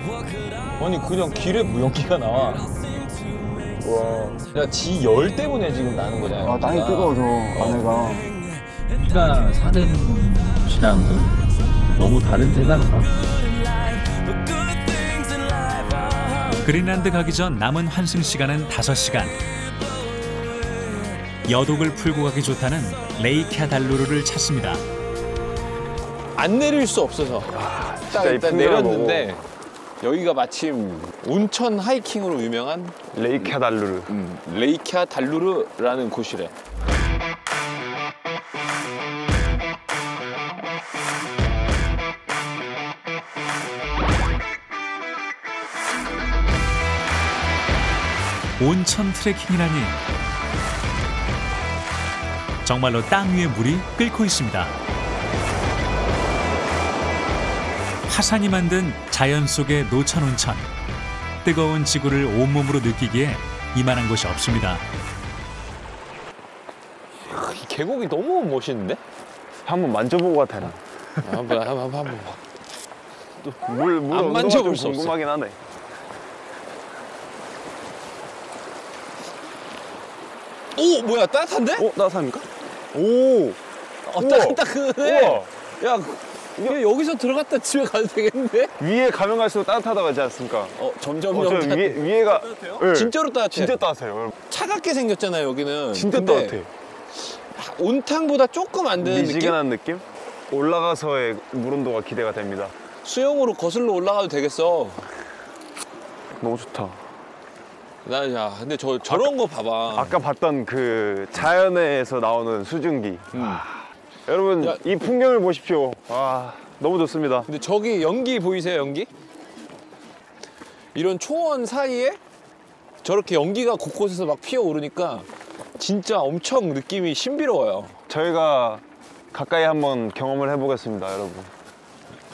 아니 그냥 길에 뭐 연기가 나와. 와. 야, 지열 때문에 지금 나는 거잖아. 아, 땅이. 뜨거워서 안에가. 우리가 사는 곳이랑은 너무 다른 데가 나. 그린란드 가기 전 남은 환승 시간은 5시간. 여독을 풀고 가기 좋다는 레이캬달루르를 찾습니다. 안 내릴 수 없어서. 딱 진짜 이 일단 내렸는데 여기가 마침 온천 하이킹으로 유명한 레이캬 달루르. 음, 레이캬 달루르라는 곳이래. 온천 트레킹이라니. 정말로 땅 위에 물이 끓고 있습니다. 화산이 만든 자연 속의 노천 온천. 뜨거운 지구를 온몸으로 느끼기에 이만한 곳이 없습니다. 이 계곡이 너무 멋있는데? 한번 만져보고 같아. 한번 한번 한번. 물, 물 안 만져볼 좀수 없어. 궁금하긴 하네. 오 뭐야 따뜻한데? 어, 따뜻합니까? 오! 어. 우와! 야, 이거 여기서 들어갔다 집에 가도 되겠는데? 위에 가면 갈수록 따뜻하다고 하지 않습니까? 어 점점 어, 저 따뜻- 위에, 위에가. 네. 진짜로 따뜻해. 진짜 따뜻해요. 여러분. 차갑게 생겼잖아요 여기는. 진짜 근데 따뜻해. 온탕보다 조금 안 되는 느낌? 미지근한 느낌? 올라가서의 물 온도가 기대가 됩니다. 수영으로 거슬러 올라가도 되겠어. 너무 좋다. 나 야, 근데 저 저런 거 봐봐. 아까 봤던 그 자연에서 나오는 수증기. 여러분, 야. 이 풍경을 보십시오. 와, 너무 좋습니다. 근데 저기 연기 보이세요 연기? 이런 초원 사이에 저렇게 연기가 곳곳에서 막 피어오르니까 진짜 엄청 느낌이 신비로워요. 저희가 가까이 한번 경험을 해보겠습니다, 여러분.